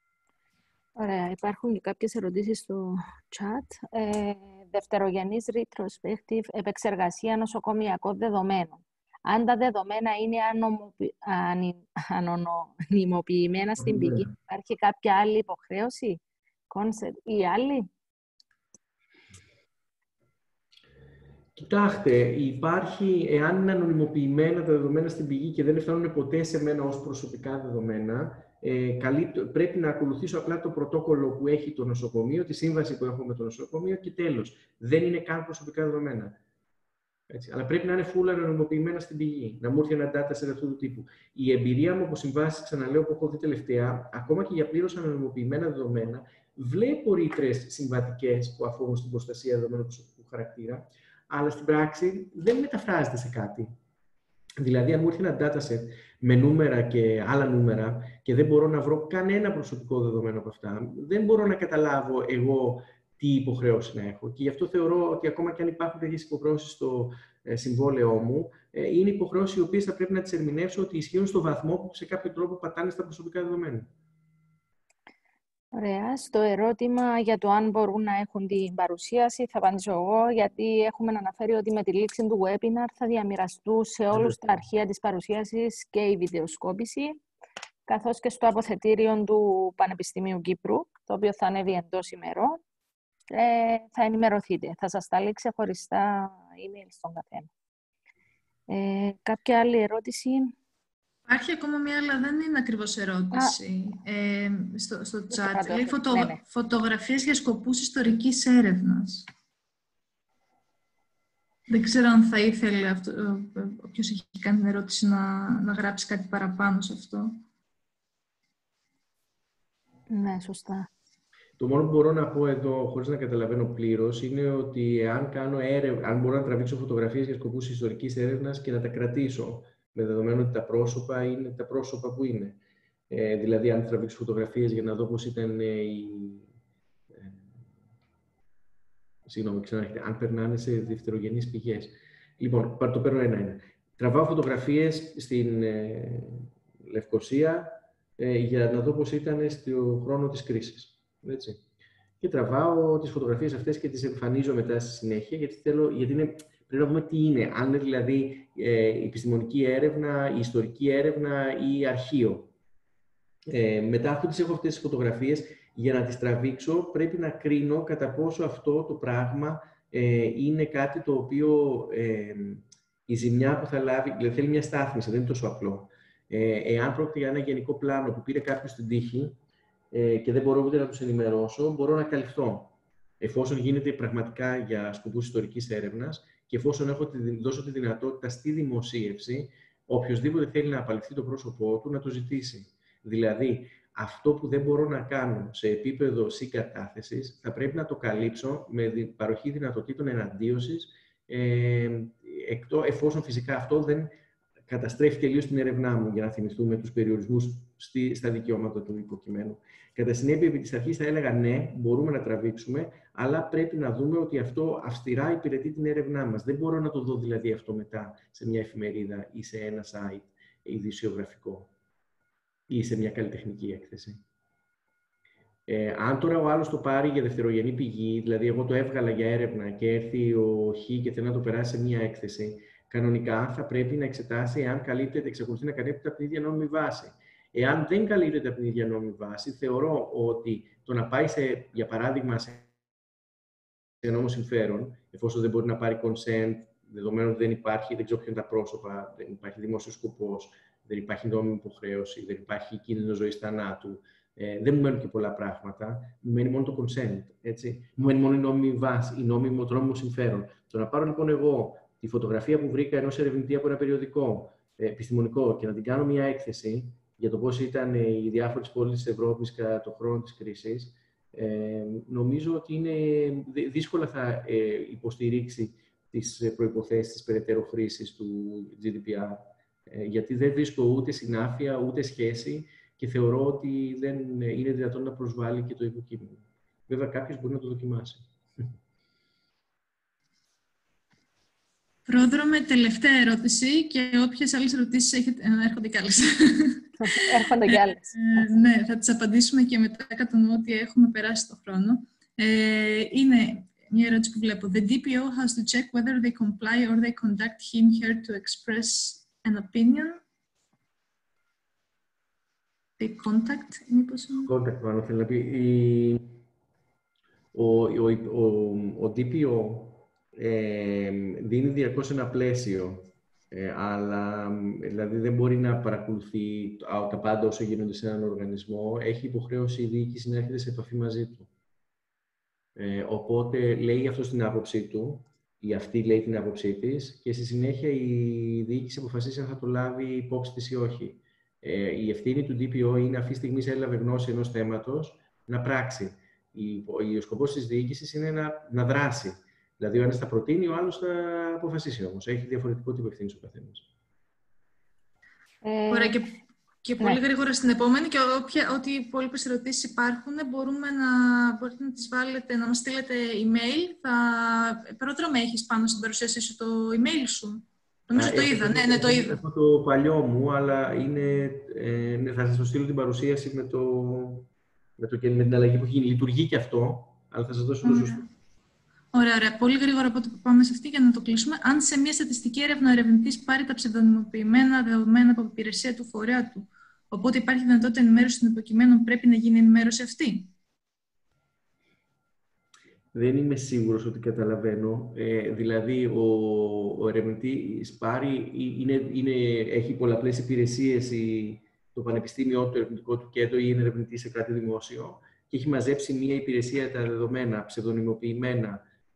Ωραία, υπάρχουν και κάποιες ερωτήσεις στο chat. Ε, δευτερογενής retrospective επεξεργασία νοσοκομιακών δεδομένων. Αν τα δεδομένα είναι ανωνυμοποιημένα στην ναι. πηγή, υπάρχει κάποια άλλη υποχρέωση, concept ή άλλη; Κοιτάξτε, υπάρχει, εάν είναι ανωνυμοποιημένα τα δεδομένα στην πηγή και δεν φτάνουν ποτέ σε μένα ως προσωπικά δεδομένα, ε, πρέπει να ακολουθήσω απλά το πρωτόκολλο που έχει το νοσοκομείο, τη σύμβαση που έχω με το νοσοκομείο και τέλος. Δεν είναι καν προσωπικά δεδομένα. Έτσι. Αλλά πρέπει να είναι full ανωνυμοποιημένα στην πηγή, να μου έρθει ένα data σε αυτού του τύπου. Η εμπειρία μου από συμβάσεις, ξαναλέω, που έχω δει τελευταία, ακόμα και για πλήρως ανωνυμοποιημένα δεδομένα, βλέπω ρήτρες συμβατικές που αφορούν στην προστασία δεδομένων προσωπικού χαρακτήρα, αλλά στην πράξη δεν μεταφράζεται σε κάτι. Δηλαδή, αν μου έρθει ένα dataset με νούμερα και άλλα νούμερα και δεν μπορώ να βρω κανένα προσωπικό δεδομένο από αυτά, δεν μπορώ να καταλάβω εγώ τι υποχρέωση να έχω. Και γι' αυτό θεωρώ ότι ακόμα και αν υπάρχουν τέτοιες υποχρεώσεις στο ε, συμβόλαιό μου, ε, είναι υποχρεώσεις οι οποίες θα πρέπει να τις ερμηνεύσω ότι ισχύουν στο βαθμό που σε κάποιο τρόπο πατάνε στα προσωπικά δεδομένα. Ωραία. Στο ερώτημα για το αν μπορούν να έχουν την παρουσίαση, θα απαντήσω εγώ, γιατί έχουμε αναφέρει ότι με τη λήξη του webinar θα διαμοιραστούν σε όλους τα αρχεία της παρουσίασης και η βιντεοσκόπηση, καθώς και στο αποθετήριο του Πανεπιστημίου Κύπρου, το οποίο θα ανέβει εντός ημερών. Ε, θα ενημερωθείτε. Θα σας τα λέει ξεχωριστά email στον καθένα. Ε, κάποια άλλη ερώτηση; Υπάρχει ακόμα μία, αλλά δεν είναι ακριβώς ερώτηση ε, στο, στο chat. Λέει φωτο, ναι, ναι. φωτογραφίες για σκοπούς ιστορικής έρευνας. Δεν ξέρω αν θα ήθελε αυτό, όποιος έχει κάνει την ερώτηση να, να γράψει κάτι παραπάνω σε αυτό. Ναι, σωστά. Το μόνο που μπορώ να πω εδώ, χωρίς να καταλαβαίνω πλήρως, είναι ότι αν, κάνω έρευ... αν μπορώ να τραβήξω φωτογραφίες για σκοπούς ιστορικής έρευνας και να τα κρατήσω, με δεδομένο ότι τα πρόσωπα είναι τα πρόσωπα που είναι. Ε, δηλαδή, αν τραβήξω φωτογραφίες για να δω πώς ήταν ε, οι... Ε, συγγνώμη, ξανάρχεται. Αν περνάνε σε δευτερογενείς πηγές. Λοιπόν, το παίρνω ένα-ένα. Τραβάω φωτογραφίες στην ε, Λευκοσία ε, για να δω πώς ήταν στο χρόνο της κρίσης. Έτσι. Και τραβάω τις φωτογραφίες αυτές και τις εμφανίζω μετά στη συνέχεια, γιατί, θέλω, γιατί είναι Πρέπει να δούμε τι είναι. Αν είναι δηλαδή ε, επιστημονική έρευνα, ιστορική έρευνα ή αρχείο. Ε, μετά αφού τις έχω αυτές τις φωτογραφίες, για να τις τραβήξω, πρέπει να κρίνω κατά πόσο αυτό το πράγμα ε, είναι κάτι το οποίο ε, η ζημιά που θα λάβει, δηλαδή θέλει μια στάθμιση, δεν είναι τόσο απλό. Ε, εάν πρόκειται για ένα γενικό πλάνο που πήρε κάποιος στην τύχη ε, και δεν μπορώ ούτε να τους ενημερώσω, μπορώ να καλυφθώ. Εφόσον γίνεται πραγματικά για σκοπούς ιστορικής έρευνας και εφόσον έχω τη, δώσω τη δυνατότητα στη δημοσίευση, οποιοδήποτε θέλει να απαλληφθεί το πρόσωπό του να το ζητήσει. Δηλαδή, αυτό που δεν μπορώ να κάνω σε επίπεδο συγκατάθεσης, θα πρέπει να το καλύψω με παροχή δυνατοτήτων εναντίωσης, ε, εφόσον φυσικά αυτό δεν καταστρέφει τελείως την έρευνά μου για να θυμηθούμε τους περιορισμούς στα δικαιώματα του υποκειμένου. Κατά συνέπεια, επί της αρχής θα έλεγα ναι, μπορούμε να τραβήξουμε, αλλά πρέπει να δούμε ότι αυτό αυστηρά υπηρετεί την έρευνά μας. Δεν μπορώ να το δω δηλαδή αυτό μετά σε μια εφημερίδα ή σε ένα site ειδησιογραφικό ή σε μια καλλιτεχνική έκθεση. Ε, αν τώρα ο άλλος το πάρει για δευτερογενή πηγή, δηλαδή εγώ το έβγαλα για έρευνα και έρθει ο Χ και θέλει να το περάσει σε μια έκθεση, κανονικά θα πρέπει να εξετάσει αν καλύπτεται, εξακολουθεί να καλύπτεται από την ίδια νόμιμη βάση. Εάν δεν καλύπτεται από την ίδια νόμιμη βάση, θεωρώ ότι το να πάει, σε, για παράδειγμα, σε νόμο συμφέρον, εφόσον δεν μπορεί να πάρει consent, δεδομένου ότι δεν υπάρχει, δεν ξέρω ποιο είναι τα πρόσωπα, δεν υπάρχει δημόσιος σκοπός, δεν υπάρχει νόμιμη υποχρέωση, δεν υπάρχει κίνδυνο ζωής θανάτου, ε, δεν μου μένουν και πολλά πράγματα. Μου μένει μόνο το consent. Έτσι. Μου μένει μόνο η νόμιμη βάση, η νόμιμη, το νόμιμο συμφέρον. Το να πάρω λοιπόν εγώ τη φωτογραφία που βρήκα ενός ερευνητή από ένα περιοδικό ε, επιστημονικό και να την κάνω μια έκθεση για το πώς ήταν οι διάφορες πόλεις της Ευρώπης κατά το χρόνο της κρίσης, ε, νομίζω ότι είναι, δύσκολα θα ε, υποστηρίξει τις προϋποθέσεις της περαιτέρω χρήσης του GDPR, ε, γιατί δεν βρίσκω ούτε συνάφεια, ούτε σχέση και θεωρώ ότι δεν είναι δυνατόν να προσβάλλει και το υποκείμενο. Βέβαια, κάποιος μπορεί να το δοκιμάσει. Με τελευταία ερώτηση και όποιες άλλες ερωτήσεις έχετε. Ε, έρχονται κι άλλες. Έρχονται κι άλλες. Ε, ναι, θα τις απαντήσουμε και μετά. Κατανοώ ότι έχουμε περάσει το χρόνο. Ε, είναι μια ερώτηση που βλέπω. The DPO has to check whether they comply or they conduct him here to express an opinion contact, μήπως... Contact, μάλλον θέλει να πει. Η... Ο, ο, ο, ο DPO ε, δίνει διαρκώς ένα πλαίσιο, ε, αλλά δηλαδή δεν μπορεί να παρακολουθεί τα πάντα όσο γίνονται σε έναν οργανισμό. Έχει υποχρέωση η διοίκηση να έρχεται σε επαφή μαζί του. Ε, οπότε λέει αυτό στην άποψή του, ή αυτή λέει την άποψή της, και στη συνέχεια η διοίκηση αποφασίσει αν θα το λάβει υπόψη της ή όχι. Ε, η ευθύνη του DPO είναι αυτή τη στιγμή έλαβε γνώση ενός θέματος να πράξει. Ο σκοπός της διοίκησης είναι να, να δράσει. Δηλαδή, ο ένας θα προτείνει, ο άλλος θα αποφασίσει όμως. Έχει διαφορετικό τύπο ευθύνης ο καθένας. Ε, Ωραία, και, και ναι. πολύ γρήγορα στην επόμενη. Και όποια, ό,τι υπόλοιπες ερωτήσεις υπάρχουν, μπορούμε να, μπορείτε να τις βάλετε, να μας στείλετε email. Θα, πρώτα με έχεις πάνω στην παρουσίασή σου το email σου; Νομίζω το είδα, ναι, ναι, το είδα. Έχω το παλιό μου, αλλά είναι, ε, ναι, θα σας το στείλω την παρουσίαση με, το, με, το, με την αλλαγή που έχει γίνει. Λειτουργεί και αυτό, αλλά θα σας δώσω το σωστό. Ωραία, ωραία. Πολύ γρήγορα από το πάμε σε αυτή για να το κλείσουμε. Αν σε μια στατιστική έρευνα ο ερευνητής πάρει τα ψευδονιμοποιημένα δεδομένα από υπηρεσία του φορέα του, οπότε υπάρχει δυνατότητα ενημέρωσης των υποκειμένων, πρέπει να γίνει ενημέρωση αυτή; Δεν είμαι σίγουρος ότι καταλαβαίνω. Ε, δηλαδή, ο, ο ερευνητής πάρει, είναι, είναι, έχει πολλαπλές υπηρεσίες η, το πανεπιστήμιο, το ερευνητικό του κέντρο ή είναι ερευνητή σε κάτι δημόσιο και έχει μαζέψει μία υπηρεσία τα δεδομένα, ψευδονιμοποιημένα